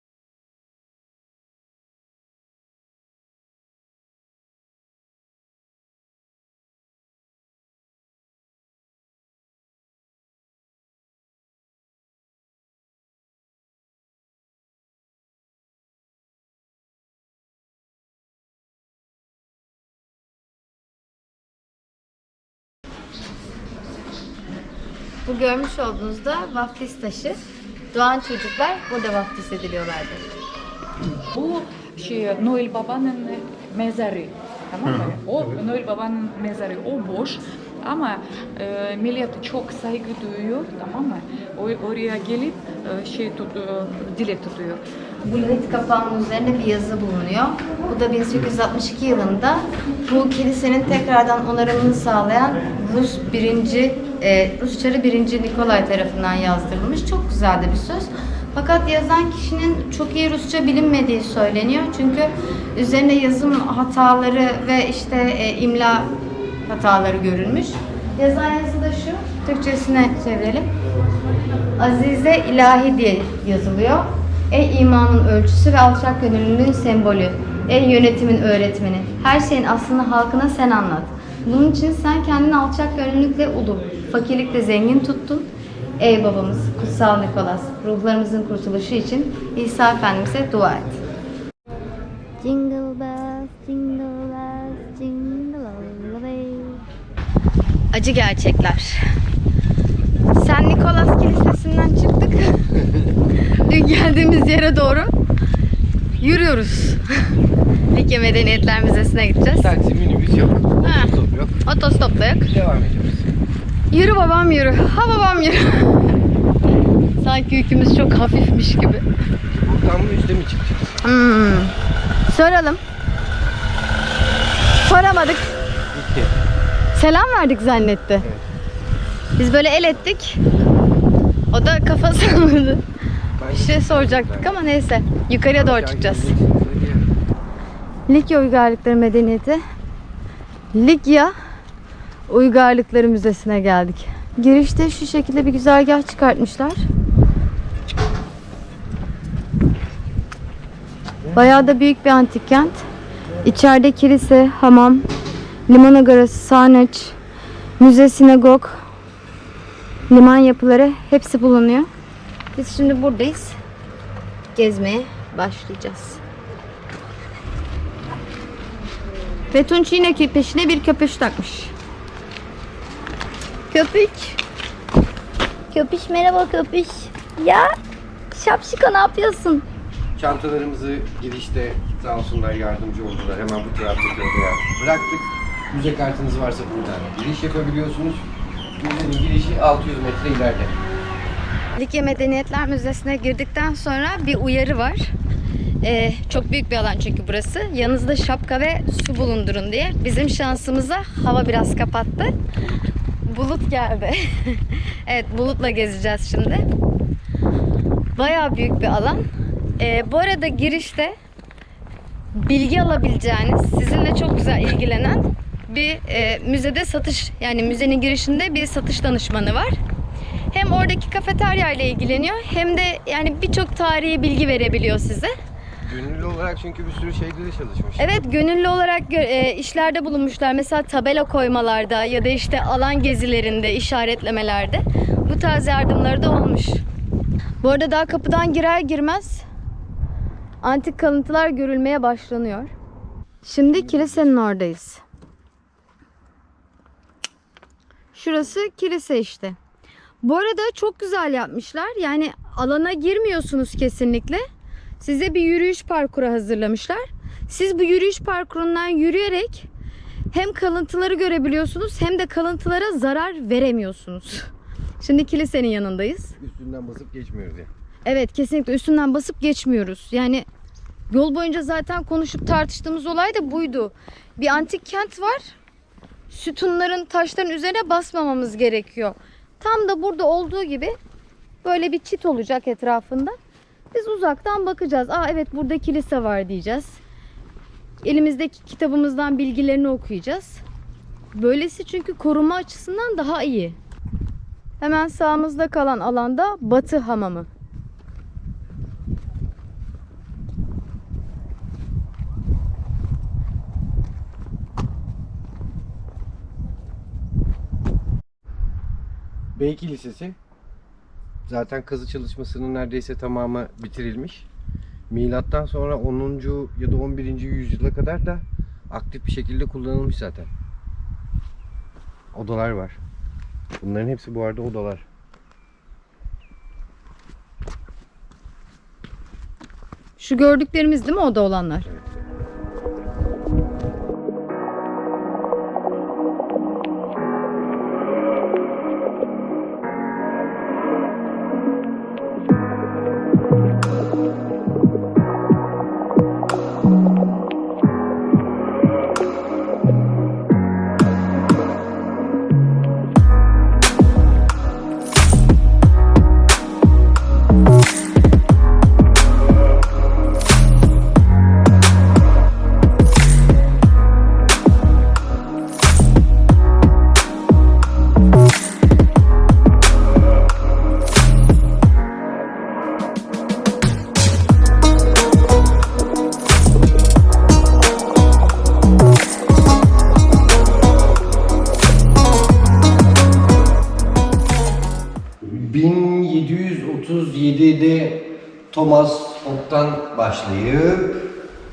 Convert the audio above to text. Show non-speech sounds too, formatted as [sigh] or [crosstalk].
Bu görmüş olduğunuz da vaftiz taşı. Doğan çocuklar burada vaftiz ediliyorlardı. Bu şey Noel Baba'nın mezarı. Tamam mı? O Noel Baba'nın mezarı o boş ama e, millet çok saygı duyuyor tamam mı? O, oraya gelip e, şey tut, e, dilek tutuyor. Bu lahit kapağının üzerinde bir yazı bulunuyor. Bu da 1862 yılında bu kilisenin tekrardan onarımını sağlayan Rus birinci e, Rus Çarı 1. Nikolay tarafından yazdırılmış. Çok güzel de bir söz. Fakat yazan kişinin çok iyi Rusça bilinmediği söyleniyor. Çünkü üzerinde yazım hataları ve işte e, imla hataları görülmüş. Yazan yazı da şu. Türkçesine çevirelim. Azize ilahi diye yazılıyor. Ey imanın ölçüsü ve alçak gönüllülüğün sembolü. Ey yönetimin öğretmeni. Her şeyin aslını halkına sen anlat. Bunun için sen kendini alçak gönüllülükle ulu, fakirlikle zengin tuttun. Ey babamız, kutsal Nikolas, ruhlarımızın kurtuluşu için İsa Efendimiz'e dua et. Jingle bells, jingle bells, jingle all the way. Acı gerçekler. Sen Nikolas Kilisesi'nden çıktık. [laughs] Dün geldiğimiz yere doğru yürüyoruz. [laughs] Likya Medeniyetler Müzesi'ne gideceğiz. Taksi minibüs yok. Otostop yok. Otostop da yok. Devam ediyoruz. Yürü babam yürü. Ha babam yürü. [laughs] Sanki yükümüz çok hafifmiş gibi. Buradan mı üstte mi çıkacağız? Hmm. Soralım. Soramadık. İki. Selam verdik zannetti. Biz böyle el ettik. O da kafa salladı. Bir şey soracaktık ama neyse. Yukarıya doğru çıkacağız. Likya Uygarlıkları Medeniyeti. Likya Uygarlıkları Müzesi'ne geldik. Girişte şu şekilde bir güzergah çıkartmışlar. Bayağı da büyük bir antik kent. İçeride kilise, hamam, liman agarası, sarnıç, müze, sinagog, liman yapıları hepsi bulunuyor. Biz şimdi buradayız. Gezmeye başlayacağız. Ve Tunç yine peşine bir köpüş takmış. Köpük. Köpüş merhaba köpüş. Ya şapşika ne yapıyorsun? Çantalarımızı girişte sağ olsunlar yardımcı oldular. Hemen bu taraftaki odaya bıraktık. Müze kartınız varsa buradan giriş yapabiliyorsunuz. Müzenin girişi 600 metre ileride. Likya Medeniyetler Müzesi'ne girdikten sonra bir uyarı var. Ee, çok büyük bir alan çünkü burası. Yanınızda şapka ve su bulundurun diye. Bizim şansımıza hava biraz kapattı. Bulut geldi. [laughs] evet bulutla gezeceğiz şimdi. Bayağı büyük bir alan. Ee, bu arada girişte bilgi alabileceğiniz, sizinle çok güzel ilgilenen bir e, müzede satış yani müzenin girişinde bir satış danışmanı var. Hem oradaki kafeterya ile ilgileniyor hem de yani birçok tarihi bilgi verebiliyor size. Gönüllü olarak çünkü bir sürü şeyde de çalışmış. Evet gönüllü olarak e, işlerde bulunmuşlar. Mesela tabela koymalarda ya da işte alan gezilerinde, işaretlemelerde. Bu tarz yardımları da olmuş. Bu arada daha kapıdan girer girmez antik kalıntılar görülmeye başlanıyor. Şimdi kilisenin oradayız. Şurası kilise işte. Bu arada çok güzel yapmışlar. Yani alana girmiyorsunuz kesinlikle. Size bir yürüyüş parkuru hazırlamışlar. Siz bu yürüyüş parkurundan yürüyerek hem kalıntıları görebiliyorsunuz hem de kalıntılara zarar veremiyorsunuz. [laughs] Şimdi kilisenin yanındayız. Üstünden basıp geçmiyoruz ya. Evet kesinlikle üstünden basıp geçmiyoruz. Yani yol boyunca zaten konuşup tartıştığımız olay da buydu. Bir antik kent var. Sütunların, taşların üzerine basmamamız gerekiyor. Tam da burada olduğu gibi böyle bir çit olacak etrafında. Biz uzaktan bakacağız. Aa evet burada kilise var diyeceğiz. Elimizdeki kitabımızdan bilgilerini okuyacağız. Böylesi çünkü koruma açısından daha iyi. Hemen sağımızda kalan alanda Batı Hamamı. Bey Kilisesi zaten kazı çalışmasının neredeyse tamamı bitirilmiş. Milattan sonra 10. ya da 11. yüzyıla kadar da aktif bir şekilde kullanılmış zaten. Odalar var. Bunların hepsi bu arada odalar. Şu gördüklerimiz değil mi oda olanlar? ...1737'de Thomas Hobbes'tan başlayıp...